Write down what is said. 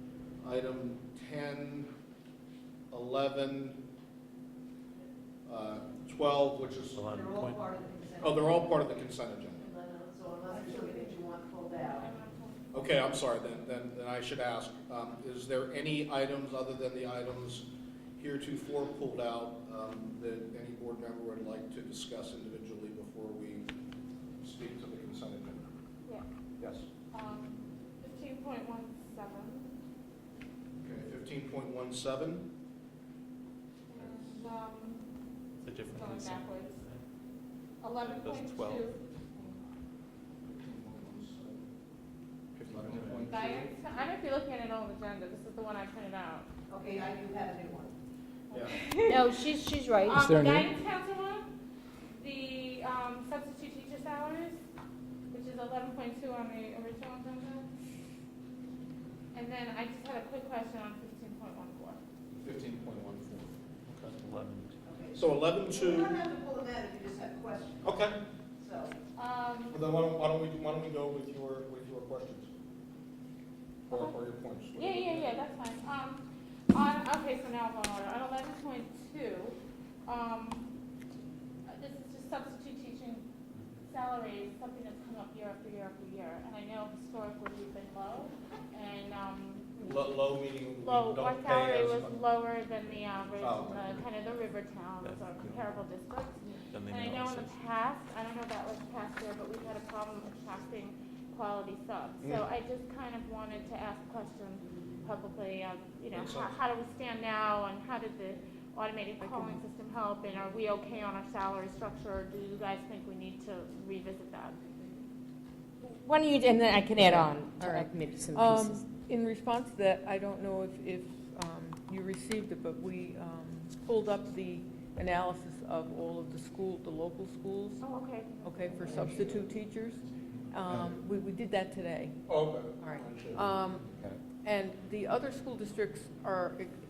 item 10, 11, uh, twelve, which is, They're all part of the consent. oh, they're all part of the consent agenda? And then, So unless there's something that you want pulled out. Okay, I'm sorry, then, then, then I should ask, um, is there any items other than the items heretofore pulled out, um, that any board member would like to discuss individually before we speak to the consent agenda? Yeah. Yes. Um, fifteen point one seven. Okay, fifteen point one seven, And, um, It's a different going consent. backwards. Eleven point twelve. two. Diane, I might be looking at an old agenda. This is the one I printed out. Okay, I do have a new one. yeah. No, she's, she's right. Um, there the a name? guidance counselor, the, um, substitute teacher salaries, which is eleven point two on the original agenda. And then I just had a quick question on fifteen point one four. Fifteen point one four. Okay. Eleven. Okay. So eleven You two, don't have to pull them out if you just have questions, okay, so. Um, Well, then why don't, why don't we, why don't we go with your, with your questions? Or, or your points? yeah, yeah, yeah, that's fine. Um, on, okay, so now I'm on order. On eleven point two, um, uh, this is just substitute teaching salaries, something that's come up year after year after year. And I know historically we've been low, and, um, we- Low, low meaning we Well, don't my pay salary as was much. lower than the average Oh, in the, kind of the river towns or comparable districts. Then they And I know know in it's the a- past, I don't know about like past year, but we've had a problem attracting quality subs. So Mm. I just kind of wanted to ask questions publicly of, you know, Makes how, sense. how do we stand now and how did the automated calling system help? And are we okay on our salary structure or do you guys think we need to revisit that? Why don't you, and then I can add on All to right. maybe some Um, pieces. In response to that, I don't know if, if um, you received it, but we um, pulled up the analysis of all of the school, the local schools, Oh, okay. okay, for substitute teachers. Um, We, we did that today. Okay. All right. Understood. Um, Okay. And the other school districts are,